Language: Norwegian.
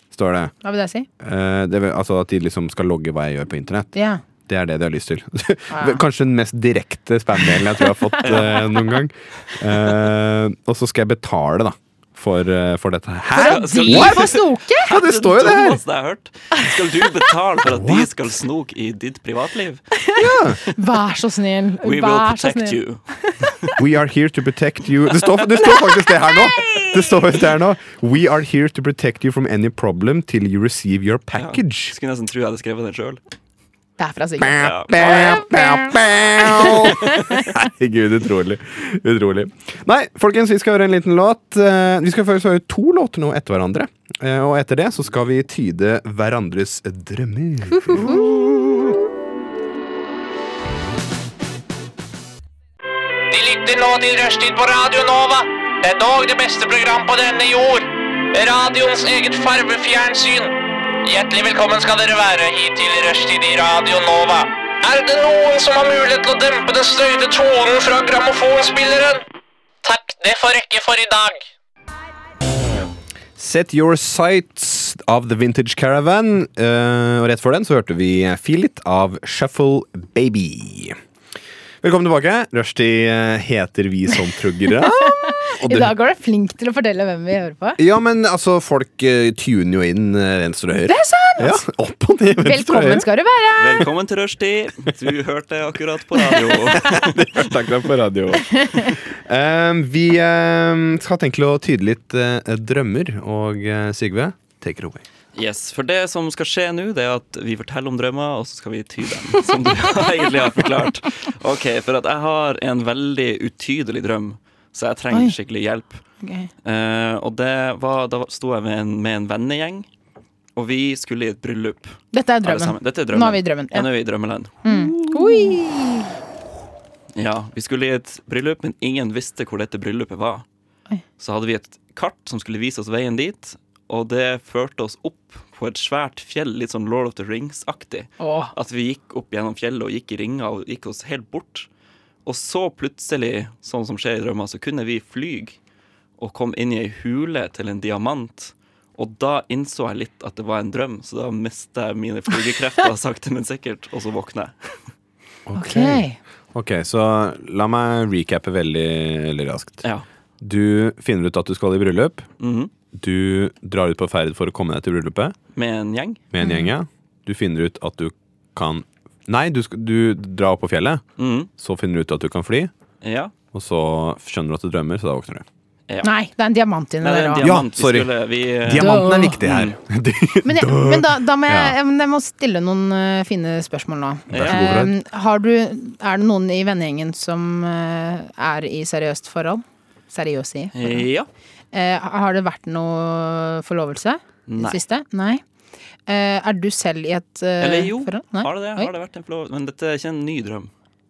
står det. Hva vil det si? Eh, det er vel, altså at de liksom skal logge hva jeg gjør på internett. Ja. Det er det de har lyst til. Kanskje den mest direkte spam-delen jeg tror jeg har fått eh, noen gang. Eh, og så skal jeg betale, da, for, eh, for dette her. For Hæ? at de What? får snoke! Ja, det står jo det her! dummeste jeg har hørt. Skal du betale for at de skal snoke i ditt privatliv? Vær så snill. We will Vær så protect snill. you. We are here to protect you Det står, det står faktisk det her nå! Det står faktisk det her nå We are here to protect you from any problem till you receive your Ja. package. Skulle nesten tro jeg hadde skrevet den sjøl. Derfra, sikkert. Ja. Bæ, bæ, bæ. Herregud, utrolig. Utrolig. Nei, folkens, vi skal høre en liten låt. Eh, Vi skal faktisk høre to låter nå etter hverandre. Eh, Og etter det så skal vi tyde hverandres drømmer. De lytter nå til Rushtid på Radio Nova. Det er dog det beste program på denne jord. Radioens eget farvefjernsyn. Hjertelig velkommen skal dere være hit til Rushtid i Radio Nova. Er det noen som har mulighet til å dempe den støyte tonen fra grammofonspilleren? Takk, det får rekke for i dag. Set Your Sights av The Vintage Caravan. Eh, og rett før den så hørte vi Filit av Shuffle Baby. Velkommen tilbake. Rushdie eh, heter vi som program. Og I det- dag var du flink til å fortelle hvem vi hører på. Ja, men altså, folk eh, tuner jo inn eh, venstre og høyre. Det er sant! Ja, opp og ned, venstre og Velkommen høyre. skal du være! Velkommen til rushtid. Du hørte akkurat på radio. Takk deg for radio. Eh, vi eh, skal tenke å tyde litt eh, drømmer, og eh, Sigve, take it away. Yes, For det som skal skje nå, det er at vi forteller om drømmer, og så skal vi ty dem. Som du egentlig har forklart. Ok, For at jeg har en veldig utydelig drøm, så jeg Oi. trenger skikkelig hjelp. Ok. Eh, og det var, da sto jeg med en, med en vennegjeng, og vi skulle i et bryllup. Dette er alle drømmen. sammen. Dette er drømmen. Nå er vi i drømmen, Ja. ja. Mm. nå er vi i drømmeland. Oi. Ja, Vi skulle i et bryllup, men ingen visste hvor dette bryllupet var. Oi. Så hadde vi et kart som skulle vise oss veien dit, og det førte oss opp på et svært fjell, litt sånn Lord of the Rings-aktig. Åh. At vi gikk opp gjennom fjellet og gikk i ringer og gikk oss helt bort. Og så plutselig, sånn som skjer i drømmer, så kunne vi flyg og kom inn i ei hule til en diamant. Og da innså jeg litt at det var en drøm, så da mista jeg mine flygekrefter sakte, men sikkert, og så våkna jeg. Ok. Ok, så la meg recappe veldig, veldig raskt. Ja. Du finner ut at du skal i bryllup. Mhm. Du drar ut på ferd for å komme deg til bryllupet Med en gjeng. med Mhm. en gjeng. ja. Du finner ut at du kan Nei, du, sk- du drar opp på fjellet. Mhm. Så finner du ut at du kan fly, Ja. og så skjønner du at du drømmer, så da våkner du. Nei, det er en diamant inni Nei, det er der en òg. diamant. sorry. Vi skulle, vi, eh, Diamanten er Duh. viktig her. Mm. Men, jeg, men da, da må jeg, Ja. jeg, men jeg må stille noen eh, fine spørsmål nå. Vær så god, Fred. Eh, har du, er det noen i vennegjengen som eh, er i seriøst forhold? Seriøs i? Ja. Eh, har det vært noe forlovelse? i Nei. Det siste? Nei. Eh, er du selv i et eh, Eller jo, forhold? Nei? har det det? Oi. Har det vært en forlovelse? Men dette er ikke en ny drøm.